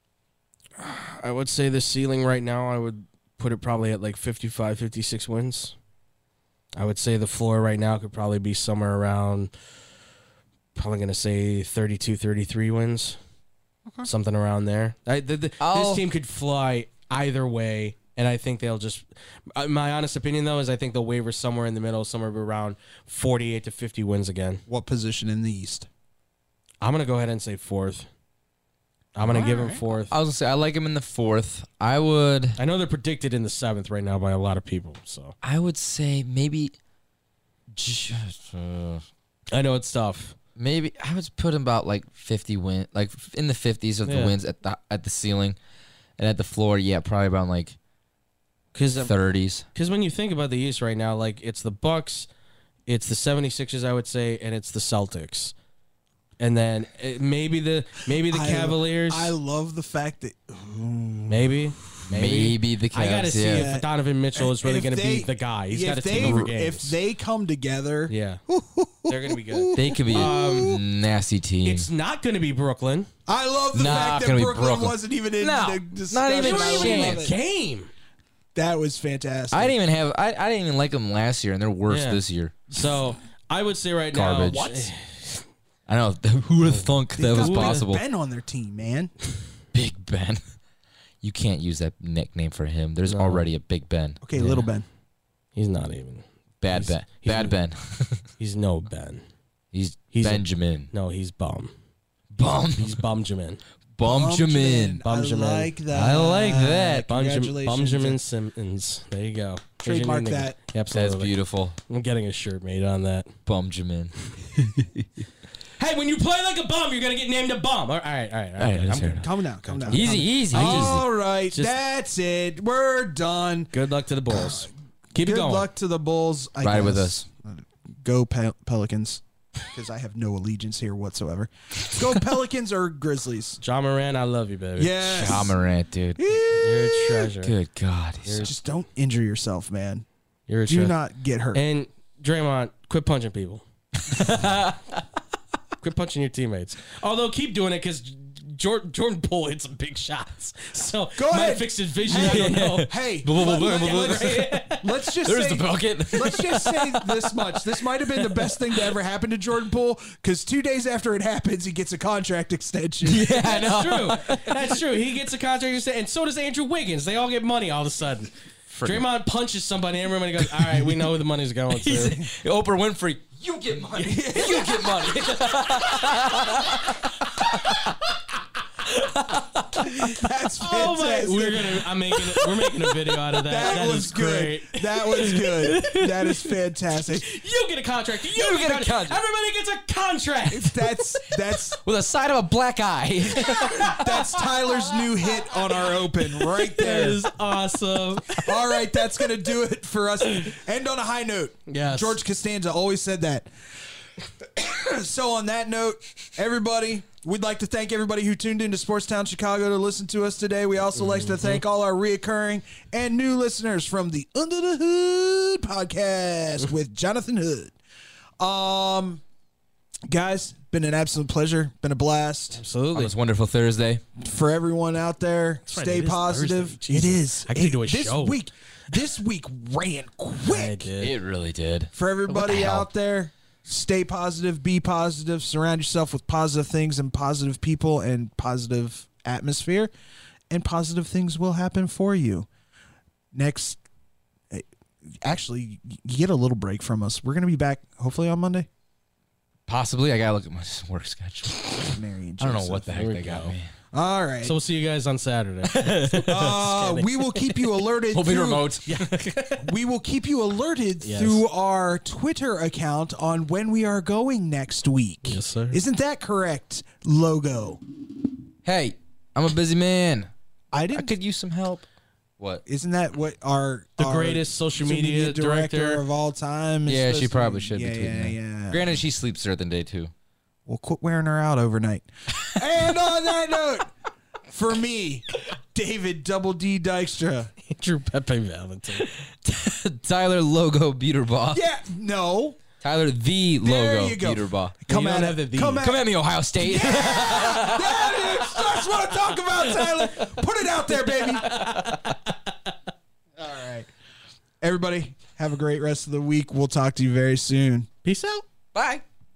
I would say the ceiling right now, I would put it probably at like 55, 56 wins. I would say the floor right now could probably be somewhere around, probably going to say 32, 33 wins. Something around there. I, the, the, I'll- this team could fly either way. And I think they'll just. uh, My honest opinion, though, is I think they'll waver somewhere in the middle, somewhere around 48 to 50 wins again. What position in the East? I'm going to go ahead and say fourth. I'm going to give them fourth. I was gonna say I like him in the fourth. I would. I know they're predicted in the seventh right now by a lot of people. So I would say maybe. Just, uh, I know it's tough. maybe I would put him about like fifty win, like in the fifties of Yeah. the wins at the at the ceiling, and at the floor, yeah, probably about like Because 30s. Because um, when you think about the East right now, like it's the Bucks, it's the 76ers, I would say, and it's the Celtics. And then eh, maybe the maybe the I- Cavaliers, I love the fact that maybe, maybe Maybe the Cavs. I gotta see yeah. if Donovan Mitchell is really if gonna they- be the guy. He's if got to they- take over If games. they come together, yeah, they're gonna be good. They could be a nasty team. Um, It's not gonna be Brooklyn. I love the Nah, fact that gonna be Brooklyn, Brooklyn. wasn't even in No, the not discussion. even I love chance. it. Game. That was fantastic. I didn't even have. I, I didn't even like them last year, and they're worse Yeah. this year. So I would say right Garbage. now, What? I know. Who would have thunk that was Big possible? Ben on their team, man. Big Ben. You can't use that nickname for him. There's already a Big Ben. Okay, little Ben. He's not even. Bad He's- Ben. he's- Bad Ben. He's no Ben. he's, He's a- Benjamin. No, he's bum. Bum. He's Benjamin. Benjamin. Ah, Benjamin. I like that. I like that. Benjamin, Congratulations. Benjamin Simmons. There you go. There's your Trademark new that. nickname. Absolutely. That's beautiful. I'm getting a shirt made on that. Benjamin. Hey, when you play like a bum, you're gonna get named a bum. All right, all right, all right. Alright, that's I'm fair good. enough. Oh, Calm down, calm down. Easy, easy, easy. All right, Just- that's it. We're done. Good luck to the Bulls. Keep it Good going. luck to the Bulls. I Ride guess. with us. Go Pel- Pelicans, because I have no allegiance here whatsoever. Go Pelicans or Grizzlies. John Moran, I love you, baby. Yes. Ja Morant, dude. You're a treasure. Good God. He's Just don't injure yourself, man. You're a Do treasure. not get hurt. And Draymond, quit punching people. quit punching your teammates. Although keep doing it because Jordan, Jordan Poole hits some big shots. So Go my ahead. fixed vision, I don't know. Hey, blah, let, blah, blah, blah. us just There's say, the bucket. let's just say this much. This might have been the best thing to ever happen to Jordan Poole because two days after it happens, he gets a contract extension. That's true. That's true. He gets a contract, extension, and so does Andrew Wiggins. They all get money all of a sudden. Draymond punches somebody in the room and he goes, "All right, we know who the money's going to." Oprah Winfrey. You get money. you get money. That's Oh my! fantastic. We're gonna. I'm making. A, we're making a video out of that. that, that was is good. great. That was good. That is fantastic. You get a contract. You, You get, a contract. contract. Everybody gets a contract. That's that's With a side of a black eye. that's Tyler's new hit on our open right That there. is awesome. All right, that's gonna do it for us. End on a high note. Yes. George Costanza always said that. so on that note, everybody, we'd like to thank everybody who tuned into Sportstown Chicago to listen to us today. We also like to thank all our reoccurring and new listeners from the Under the Hood podcast with Jonathan Hood. Um, guys, been an absolute pleasure. Been a blast On this wonderful Thursday. for everyone out there. right, Stay it is positive. Thursday. It Jesus. is. I could It- do a this show. week. This week ran quick It really did. for everybody hell? out there. Stay positive. Be positive. Surround yourself with positive things and positive people and positive atmosphere, and positive things will happen for you. Next, eh, actually, you get a little break from us. We're gonna be back hopefully on Monday. Possibly, I gotta look at my work schedule. Mary and I don't know Joseph. what the heck There we they got go. me. All right. So we'll see you guys on Saturday. Uh, we will keep you alerted. We'll be through- remote. we will keep you alerted through our Twitter account on when we are going next week. Yes, sir. Isn't that correct? Logo. Hey, I'm a busy man. I I didn't. could use some help. What? isn't that what our The our greatest social media director, director. of all time? is Yeah, she supposed to probably be? should Yeah, be tweeting yeah, that. yeah. Granted, she sleeps through the day too. We'll quit wearing her out overnight. and on that note, for me, David Double D Dykstra. Andrew Pepe Valentine. Tyler logo Beaterbaugh. Yeah, no. Tyler the There logo you go. Beaterbaugh. Come You at don't have the it. V. Come at Come it. at me, Ohio State. That is just what I'm talking about, Tyler. Put it out there, baby. All right. Everybody, have a great rest of the week. We'll talk to you very soon. Peace out. Bye.